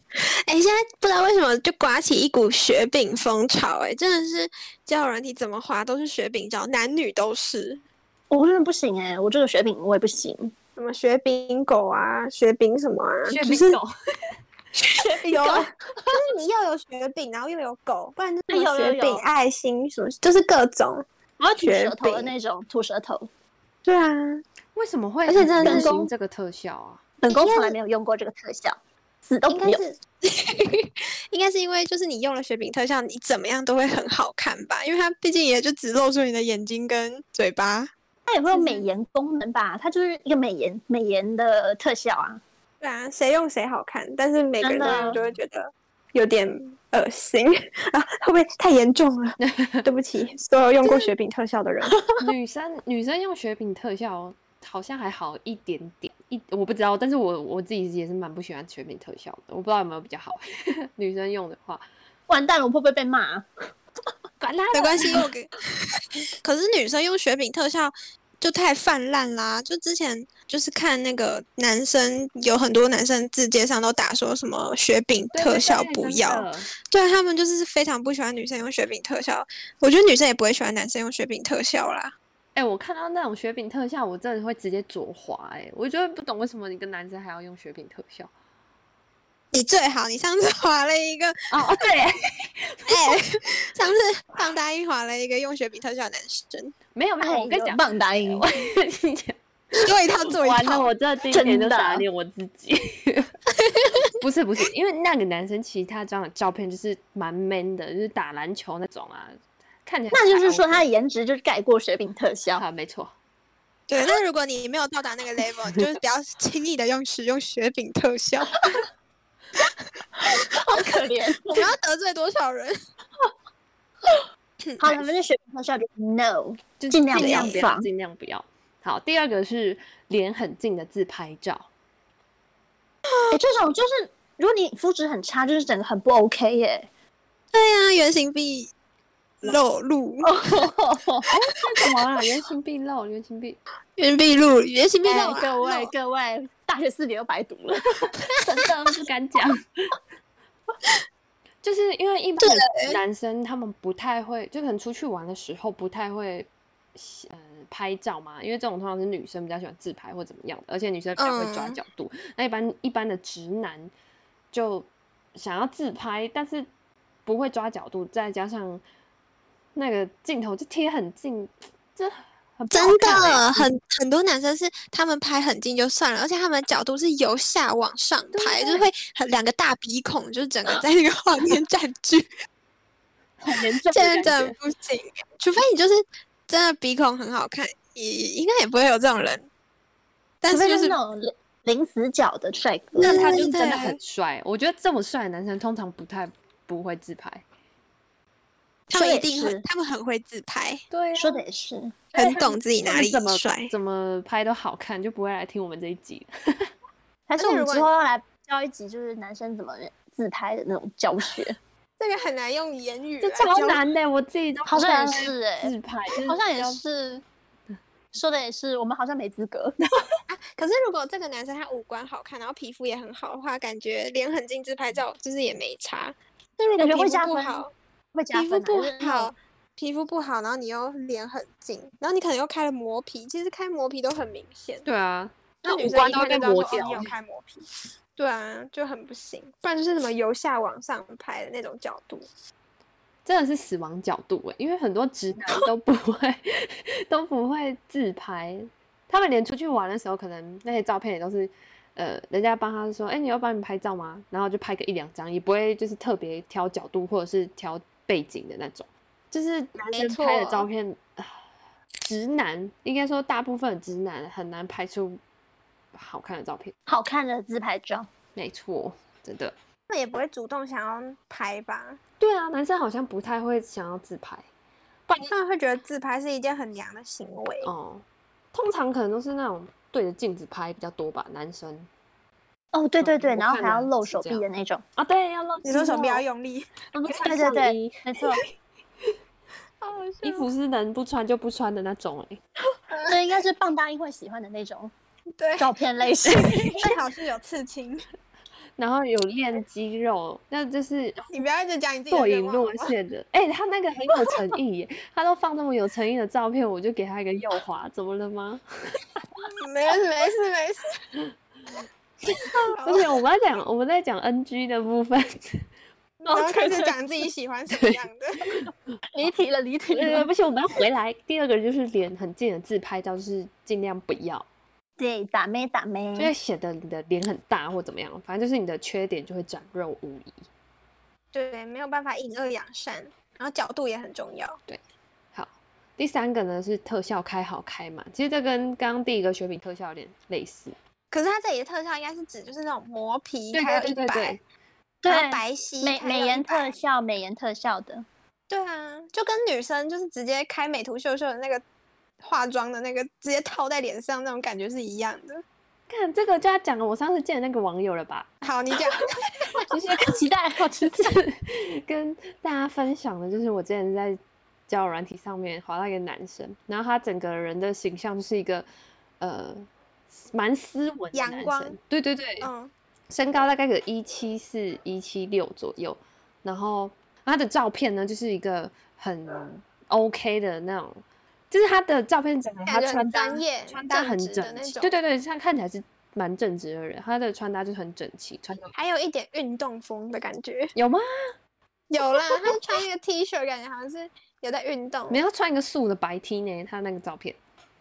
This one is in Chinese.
哎、现在不知道为什么就刮起一股雪饼风潮、哎，真的是交友软体怎么滑都是雪饼照，男女都是。我真的不行哎、我这个雪饼我也不行。什么雪饼狗啊，雪饼什么啊，雪就是饼 狗，雪饼狗，就是你又有雪饼，然后又有狗，不然就哎是有有雪有饼爱心什么，就是各种。我要吐雪舌头的饼那种，吐舌头。对啊，为什么会而且真的流是行公这个特效 啊？本宫从来没有用过这个特效，死都应不该用。是， 应该是因为就是你用了雪饼特效，你怎么样都会很好看吧？因为它毕竟也就只露出你的眼睛跟嘴巴。它也会有美颜功能吧？它就是一个美颜美颜的特效啊。对啊，谁用谁好看，但是每个人都用就会觉得有点恶心 啊，会不会太严重 了？对不起，所有用过雪饼特效的人。女生女生用雪饼特效好像还好一点点，一我不知道，但是我我自己也是蛮不喜欢雪饼特效的，我不知道有没有比较好。 女生用的话，完蛋了，我会不会被骂、 啊？管他 没的，关系，我 给。可是女生用雪饼特效就太泛滥啦。就之前就是看那个男生，有很多男生字界上都打说什么雪饼对特效不要，，对啊他们就是非常不喜欢女生用雪饼特效。我觉得女生也不会喜欢男生用雪饼特效啦。哎、我看到那种雪饼特效，我真的会直接左滑、哎，我就会不懂为什么你跟男生还要用雪饼特效。你最好，你上次划了一个，哦哦，对， 哎、上次放大一划了一个用雪饼特效的男生， 没有没有，哎哎我跟你讲，棒答应我跟 你讲，做一套做一完了，套。我这第一点就真的打脸我自己。 不是不是，因为那个男生其实他这张的照片就是蛮 man 的，就是打篮球那种啊，看起 来那就是说还它 OK 的颜值就是盖过雪饼特效。啊，没错，对，那如果你没有到达那个 level，你就是不要轻易的用使用雪饼特效。好可怜。我们要得罪多少人？ 好了，反正雪饼特效就 no。就尽量尽不要量不要，放尽量不要。好，第二个是脸很近的自拍 照，哎，这种就是如果你肤质很差，就是整个很不 OK 耶。 对呀、原形毕露露，那怎么啦？ 原形毕露，原形毕。原毕露，原形毕露、哎啊。各位露各位，大学四年又白读 了。真的不敢讲。就是因为一般的男生他们不太会，就可能出去玩的时候不太会，呃，拍照嘛，因为这种通常是女生比较喜欢自拍或怎么样的，而且女生比较会抓嗯角度。那一般一般的直男就想要自拍，但是不会抓角度，再加上那个镜头就贴很近，这很不好 真看欸的很很多男生是他们拍很近就算了，而且他们角度是由下往上拍，就是会很两个大鼻孔，就是整个在那个画面占据，很严重的这样感真的觉。不行。除非你就是真的鼻孔很好看，也应该也不会有这种人。但除是非就 就是是那种零零死角的帅哥，那他就对是真的很对帅，我觉得这么帅的男生通常不太不会自拍。他说们得一定是很，他们很会自拍，对啊说的也是，很懂自己他哪们里怎么帅。怎么拍都好看，就不会来听我们这一集。还是而且我们如果之后要来教一集，就是男生怎么自拍的那种教 学，这个很难用言语这超难的，我自己都好不像太也是会欸自拍，就是好像也要是。说的也是，我们好像没资 格。可是如果这个男生他五官好看，然后皮肤也很好的话，感觉脸很近，自拍照就是也没差。那如感果皮觉会加肤不分好，会加皮分肤啊，不就是那种好，皮肤不好，然后你又脸很近，然后你可能又开了磨皮，其实开磨皮都很明显。对啊，那那女五生官一都会看就被知道磨说哦掉你有欸。开磨皮。对啊，就很不行。不然就是什么由下往上拍的那种角度。真的是死亡角度哎，因为很多直男都不会 都不会自拍，他们连出去玩的时候，可能那些照片也都是，呃，人家帮他说，哎、你要帮你拍照吗？然后就拍个一两张，也不会就是特别挑角度或者是挑背景的那种，就是男没生拍的照错片，啊直男应该说大部分的直男很难拍出好看的照片，好看的自拍照，没错，真的。那也不会主动想要拍吧？对啊，男生好像不太会想要自拍。他们会觉得自拍是一件很娘的行为。哦，通常可能都是那种对着镜子拍比较多吧，男生哦，对对嗯对，我然后看还要了露是手这臂的样那种，啊，对，要露你说肌手比较肉，用 力，要不对穿对上对衣，没 错，哦，衣服是能不穿就不穿的那种哎、这应该是棒大英会喜欢的那 种对，照片类 型。 最好是有刺青。然后有练肌肉，那就是你不要一直讲你自己若的隐愿望若好吗现的。哎、他那个很有诚意耶，他都放这么有诚意的照片，我就给他一个右滑，怎么了吗？没事没事没 事。而且我们在讲我们在讲 NG 的部分， 然后开对始对讲自己喜欢什么样的。离题了，离题呃，了。不行，我们要回来。第二个就是脸很近的自拍照，就是尽量不要。对，打妹打嗯就会妹，显得你的脸很大或怎么样，反正就是你的缺点就会展露无遗。 对，没有办法引恶扬善，然后角度也很重要。好，第三个呢是特效开好开满，其实这跟刚刚第一个雪饼特效有点类似。可是它这里的特效应该是指就是那种磨皮对开对到一对对百，对然后白皙美开美到颜特100效，美颜特效的。对啊，就跟女生就是直接开美图秀秀的那个化妆的那个直接套在脸上那种感觉是一样的。看这个就要讲了，我上次见的那个网友了吧？ 好，你讲就是期待， 好期 待。就是跟大家分享的，就是我之前在交友软体上面滑到一个男生，然后他整个人的形象就是一个呃蛮斯文的阳男光生，对对对，嗯，身高大概有一七四、一七六左右，然后他的照片呢，就是一个很 OK 的那种，就是他的照片整个他感觉穿很搭专业、穿搭很正直的整那齐，种，对对对，他看起来是蛮正直的人，他的穿搭就是很整齐，穿搭还有一点运动风的感觉。有吗？有啦，他穿一个 T 恤，感觉好像是有在运动没。有他穿一个素的白 T 呢，他那个照片，